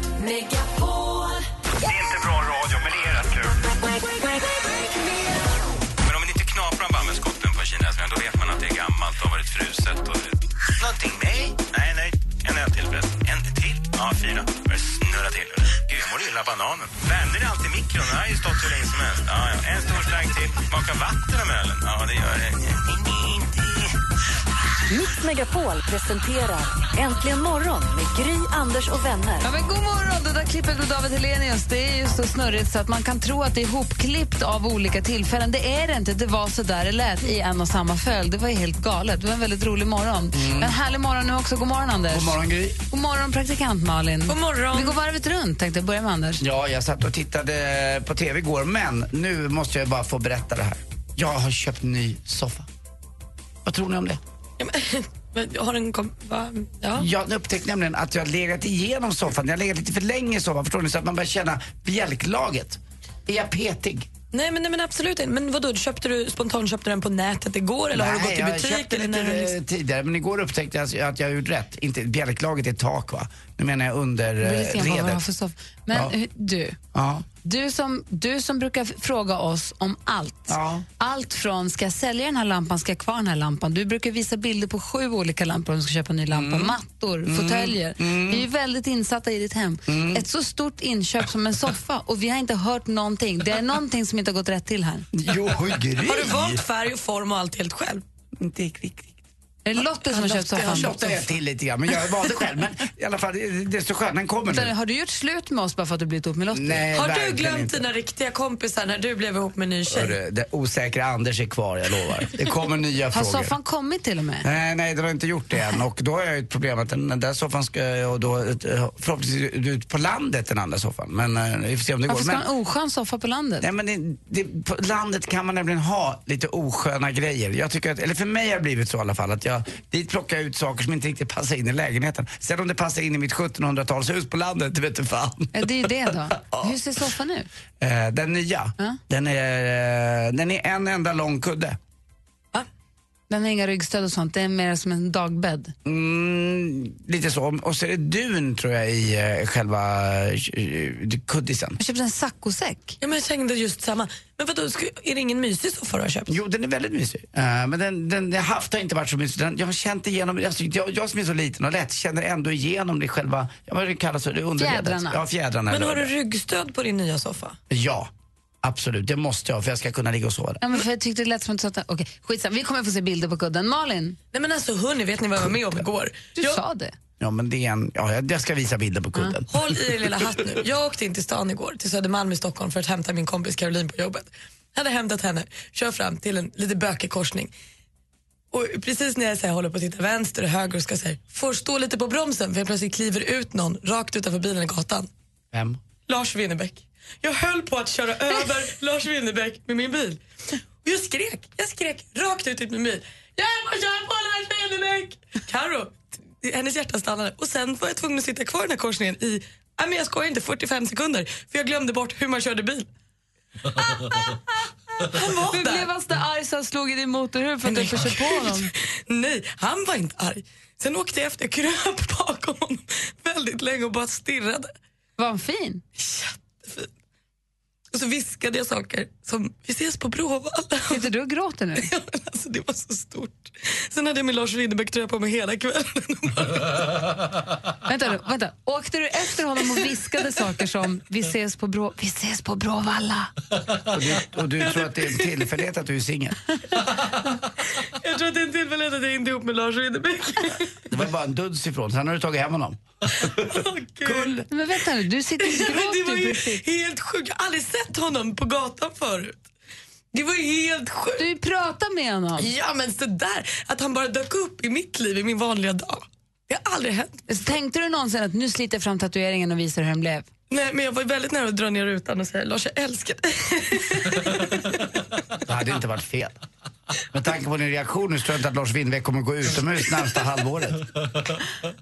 Megapol. Det är inte bra radio, men det är rätt kul. Men om man inte knaprar bambuskotten på kinesiska, då vet man att det är gammalt och har varit fruset. Och... Någonting nej? Nej, nej. En öl till förresten. En till? Ja, fyra. Börjar snurra till. Gud, jag mår illa av bananen. Vänder det alltid i mikron? Den har ju stått hur länge som helst. Ja, ja. En stor slang till. Smaka vatten av ölen. Ja, det gör det. Mix Megapol presenterar Äntligen morgon med Gry, Anders och vänner. Ja, men god morgon! Det där klippet med David Helenius det är ju så snurrigt så att man kan tro att det är hopklippt av olika tillfällen. Det är det inte. Det var så där det lät i en och samma följd. Det var ju helt galet. Det var en väldigt rolig morgon. Men härlig morgon nu också. God morgon, Anders. Mm. God morgon, Gry. God morgon, praktikant Malin. God morgon. Vi går varvet runt, tänkte jag. Börja med Anders. Ja, jag satt och tittade på TV igår, men nu måste jag bara få berätta det här. Jag har köpt ny soffa. Vad tror ni om det? Ja, men- men Har den kom... Va? Ja. Jag upptäckte nämligen att jag har legat igenom soffan. Jag har legat lite för länge i soffan, förstår ni? Så att man börjar känna bjälklaget. Är jag petig? Nej, men, nej, men absolut inte. Men vadå, köpte du spontant köpte du den på nätet igår eller har du gått till jag butik? köpte Eller lite när du liksom... eh, tidigare, men igår upptäckte jag att jag har gjort rätt. Inte, bjälklaget är tak, va? Nu menar jag under Det är eh, lite grann vad man har ledet. för stoff. Men Ja. hur- du, Ja. du som, du som brukar f- fråga oss om allt. Ja. Allt från ska jag sälja den här lampan, ska jag ha kvar den här lampan. Du brukar visa bilder på sju olika lampor om du ska köpa en ny lampa. Mm. Mattor, fåtöljer. Vi är ju väldigt insatta i ditt hem. Mm. Ett så stort inköp som en soffa och vi har inte hört någonting. Det är någonting som inte har gått rätt till här. Jo, Gry! liksom- Har du valt färg och form och allt helt själv? Inte riktigt. Är det Lottie som har köpt Jag soffan? tjottade jag till lite grann, men jag valde själv. Men i alla fall, det- det är så skönt. Den kommer Utan, nu. Har du gjort slut med oss bara för att du blivit ihop med Lottie? Nej, Har du verkligen glömt inte. dina riktiga kompisar när du blev ihop med en ny tjej? Hörru, det osäkra Anders är kvar, jag lovar. Det kommer nya Har frågor. soffan kommit till och med? Nej, nej, den har inte gjort det än. Och då har jag ju ett problem att den den där soffan ska och då eh, förhoppningsvis ut på landet, den andra soffan. Men eh, vi får se om det går. Varför ska Men, ha en oskön soffa på landet? nej, men det, det, på landet kan man nämligen ha lite osköna grejer. Jag tycker att, eller för mig har det blivit så i alla fall, att jag dit plockar jag ut saker som inte riktigt passar in i lägenheten. Sen om det passar in i mitt 1700-talshus på landet, det vet du fan. Ja, det är ju det då. Hur ser soffan ut? Eh, den nya, Ja. den, är, eh, den är en enda lång kudde. Va? Den har inga ryggstöd och sånt. Det är mer som en dagbädd. Mm, lite så. Och så är det dun tror jag i eh, själva eh, kuddisen. Jag köpte en saccosäck. Ja, men jag tänkte just samma. Men vadå, ska, är det ingen mysig soffa du har köpt? Jo, den är väldigt mysig. Eh, men den, den jag haft har inte varit så mysig. Den, jag har känt igenom, alltså, jag, jag som är så liten och lätt känner ändå igenom det själva, ja, vad det kallas för, det underredet. Fjädrarna. Ja, fjädrarna. Men har du eller- ryggstöd på din nya soffa? Ja, absolut. Det måste jag för jag ska kunna ligga och sova där. Ja, men för jag tyckte det lät som att du sa att... Okej, skitsamma. Vi kommer få se bilder på kudden. Malin, Nej men alltså hörni, vet ni vad jag var med om igår? du Jag, sa det. Ja, men det är en, ja, jag, jag ska visa bilden på kudden. Håll i er lilla hatt nu. Jag åkte in till stan igår, till Södermalm i Stockholm för att hämta min kompis Caroline på jobbet. Jag hade hämtat henne, kör fram till en lite bökig korsning. Och precis när jag så här, håller på att titta vänster och höger och ska säga får stå lite på bromsen för jag plötsligt kliver ut någon rakt utanför bilen i gatan. Vem? Lars Winnerbäck. Jag höll på att köra över Lars Winnerbäck med min bil. Och jag skrek, jag skrek rakt ut i min bil. Jag höll på att köra på Lars Winnerbäck! Karo, t- hennes hjärta stannade och sen var jag tvungen att sitta kvar i den här korsningen i, nej men jag skojar inte, 45 sekunder. För jag glömde bort hur man körde bil. Han var Du där. blev alltså arg så han slog i din motorhuv för att du inte kör på honom. Nej, han var inte arg. Sen åkte jag efter, kröp bakom honom väldigt länge och bara stirrade. Var han fin? Och så viskade jag saker som, vi ses på Bråvalla. Sitter du och gråter nu? Ja, men alltså, det var så stort. Sen hade jag min Lars Winnerbäck-tröja på mig hela kvällen. Vänta, nu, vänta. Åkte du efter honom och viskade saker som vi ses på, Brå... vi ses på Bråvalla? Och du, och du tror att det är en tillfällighet att du är singel? Jag tror att det är en tillfällighet att jag inte är ihop med Lars Winnerbäck. Det var bara en duns ifrån, sen har du tagit hem honom. Åh, gud. Kull. Men vänta nu, du sitter och Ja, men Det gråter var ju ju precis. helt sjukt. Jag har aldrig sett honom på gatan förut. Det var ju helt sjukt. Du pratar med honom. Ja, men så där Att han bara dök upp i mitt liv, i min vanliga dag. Det har aldrig hänt. Så Alltså, tänkte du någonsin att nu sliter jag fram tatueringen och visar hur den blev? Nej, men jag var ju väldigt nära att dra ner rutan och säga Lars, jag älskar dig. Det hade inte varit fel. Med tanke på din reaktion nu så tror jag inte att Lars Winnerbäck kommer gå utomhus närmsta halvåret.